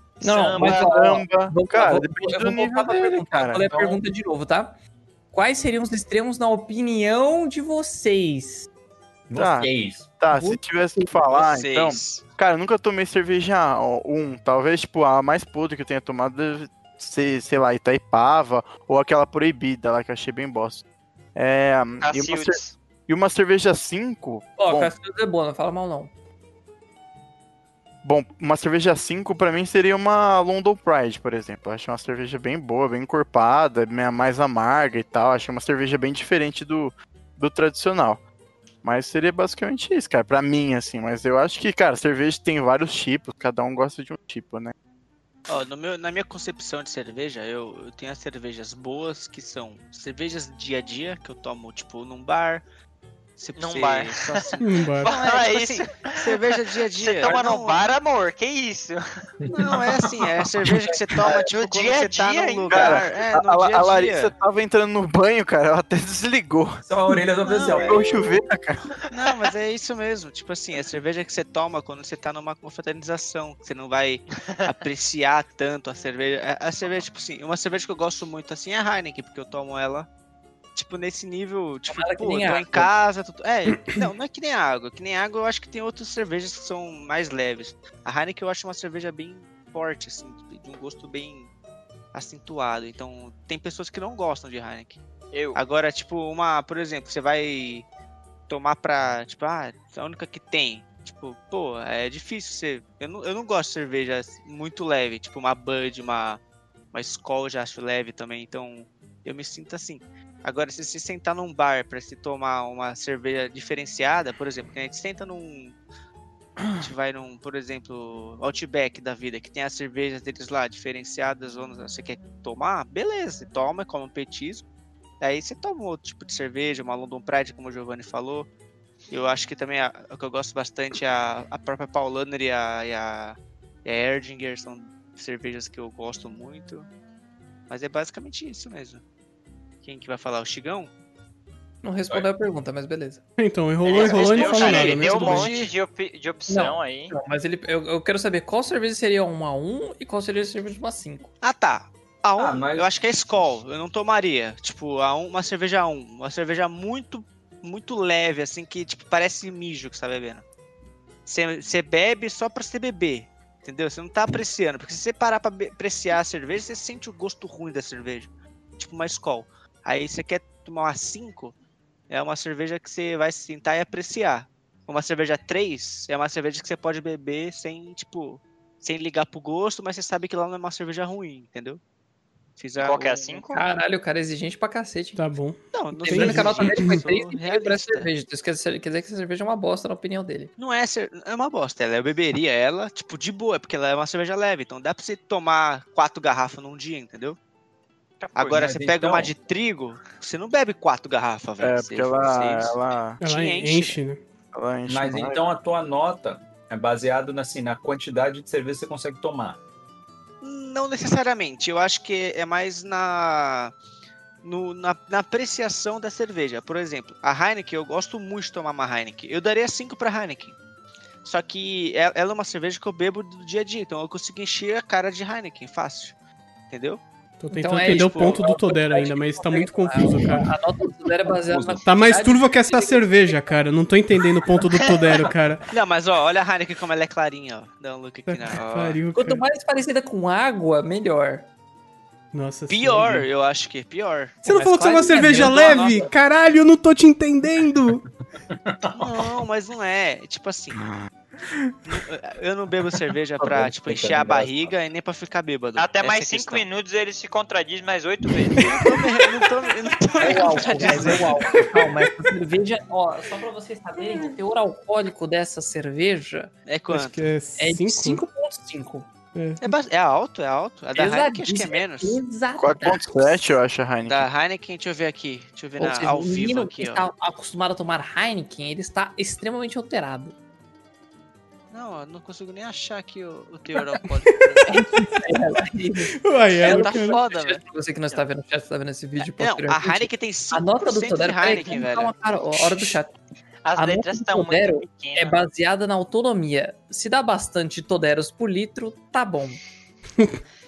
Não, mas ó, ó, caramba. Vamos lá, cara, vou- depende eu do vou nível voltar pra dele, pergunta, cara. Vou ler a Então, pergunta de novo, tá? Quais seriam os extremos na opinião de vocês? Vocês. Tá, se tivesse que falar, então. Vocês. Cara, eu nunca tomei cerveja ó, um. Talvez, tipo, a mais podre que eu tenha tomado deve ser, sei lá, Itaipava ou aquela proibida lá que eu achei bem bosta. É, e, uma cer- Cacildes. e uma cerveja 5? Ó, bom, Cassius é boa, não fala mal não. bom, uma cerveja 5 pra mim seria uma London Pride, por exemplo. Eu achei uma cerveja bem boa, bem encorpada, me- mais amarga e tal. Achei uma cerveja bem diferente do, do tradicional. Mas seria basicamente isso, cara, pra mim, assim. Mas eu acho que, cara, cerveja tem vários tipos, cada um gosta de um tipo, né? Ó, no meu, na minha concepção de cerveja, eu, eu tenho as cervejas boas, que são cervejas dia a dia, que eu tomo, tipo, num bar. Se Num você- bar. Só assim. Hum, bora. Não, é, Fala tipo isso. assim, cerveja dia a dia. Você toma não, no bar, amor? Que isso? Não, é assim, é a cerveja que você toma, tipo, No quando dia a você tá dia num ainda. lugar. É, A, no a- dia a a Larissa dia. tava entrando no banho, cara, ela até desligou. Só a orelha do oficial. Ligou o chuveiro, cara. Não, mas é isso mesmo. Tipo assim, é a cerveja que você toma quando você tá numa confraternização. que Você não vai apreciar tanto a cerveja. A- A cerveja, tipo assim, uma cerveja que eu gosto muito assim é a Heineken, porque eu tomo ela. Tipo, nesse nível, tipo, Tomara que pô, nem eu tô em água. casa, tô... É, não, não é que nem água. Que nem água, eu acho que tem outras cervejas que são mais leves. A Heineken eu acho uma cerveja bem forte, assim, de um gosto bem acentuado. Então, tem pessoas que não gostam de Heineken. Eu. Agora, tipo, uma, por exemplo, você vai tomar pra, tipo, ah, a única que tem. Tipo, pô, é difícil você. Eu não, eu não gosto de cerveja muito leve, tipo uma Bud, uma, uma Skol eu já acho leve também, então eu me sinto assim. Agora, se você sentar num bar pra se tomar uma cerveja diferenciada, por exemplo, que a gente senta num. A gente vai num, por exemplo, Outback da vida, que tem as cervejas deles lá diferenciadas, ou não- você quer é tomar, beleza, você toma, come um petisco. Aí você toma outro tipo de cerveja, uma London Pride, como o Giovanni falou. Eu acho que também a- o que eu gosto bastante é a, a própria Paulaner e a, e, a, e a Erdinger são cervejas que eu gosto muito. Mas é basicamente isso mesmo. Quem que vai falar? O Chigão? Não respondeu a pergunta, mas beleza. Então, enrolou, enrolou e não Deu- falou nada, deu mas um tudo bem. monte de, opi- de opção aí. Não, mas ele, eu, eu quero saber qual cerveja seria uma 1 e qual seria a cerveja uma 5. Ah tá. A um, Ah, mas- eu acho que é Skol, eu não tomaria. Tipo, a um, uma cerveja a um, uma cerveja muito muito leve, assim, que tipo, parece mijo que você tá bebendo. Você você bebe só pra você beber, entendeu? Você não tá apreciando, porque se você parar pra be- apreciar a cerveja, você sente o gosto ruim da cerveja. Tipo uma Skol. Aí você quer tomar uma 5, é uma cerveja que você vai sentar e apreciar. Uma cerveja 3 é uma cerveja que você pode beber sem, tipo, sem ligar pro gosto, mas você sabe que lá não é uma cerveja ruim, entendeu? Fiz a- Qual que é um- a 5? Caralho, o cara é exigente pra cacete. Tá bom. Não, não sei. Lembrando que a nota média foi Então, Sou 3 e meio pra realista. cerveja. Então isso quer dizer, quer dizer que a cerveja é uma bosta, na opinião dele. Não é, cer- é uma bosta, ela eu beberia ela, tipo, de boa, porque ela é uma cerveja leve, então dá pra você tomar quatro garrafas num dia, entendeu? Agora, mas você pega então- uma de trigo, você não bebe quatro garrafas, velho. É, você- porque ela, você- Ela ela, Te enche, enche, né? ela enche. Mas mais. então a tua nota é baseada na, assim, na quantidade de cerveja que você consegue tomar. Não necessariamente. Eu acho que é mais na, no- na, na apreciação da cerveja. Por exemplo, a Heineken, eu gosto muito de tomar uma Heineken. Eu daria 5 pra Heineken. Só que ela, ela é uma cerveja que eu bebo do dia a dia, então eu consigo encher a cara de Heineken fácil. Entendeu? Tô Então tentando é entender isso, o ponto pô. do Todero ainda, mas tá muito confuso, cara. A nota do zero é baseada na. Tá mais quantidade- turva que essa cerveja, cara. Não tô entendendo o ponto do Todero, cara. Não, mas ó, olha a Heineken como ela é clarinha, ó. Dá um look aqui na. ó. Pariu, Quanto cara. mais parecida com água, melhor. Nossa Pior, senhora. eu acho que é pior. Você não Mas falou que você é uma quase, né? cerveja Eu dou a leve? Caralho, eu não tô te entendendo. Não, mas não é. Tipo assim. Eu não bebo cerveja Tá pra bom, tipo, fica encher a engraçado. tá. barriga e nem pra ficar bêbado. Até Essa é mais a 5 questão. minutos ele se contradiz mais 8 vezes. Eu não tô, eu não tô me É o álcool, mas contradizendo. é o álcool. Calma, essa cerveja. Ó, só pra vocês saberem, o teor alcoólico dessa cerveja É Acho quanto? que é é de 5. 5,5. É, ba- é alto, é alto. A da Heineken acho que é Pesadíssimo. menos. Exato. 4.7 eu acho a Heineken. Tá. Da Heineken, deixa eu ver aqui. Deixa eu ver Ou na, seja, Tá, ao o menino vivo que tá- aqui, ó. está acostumado a tomar Heineken, ele está extremamente alterado. Não, eu não consigo nem achar aqui o, o teor alcoólico. Uai, É, ela, tá cara. foda, velho. Pra você que não está vendo o chat, está vendo esse vídeo Não, a posteriormente. Heineken tem 5% A nota do tá um de Todero, peraí, Heineken, calma, velho. calma, cara, ó, hora do chat. As A nota letras do estão muito Todero É pequenas. baseada na autonomia. Se dá bastante Toderos por litro, tá bom.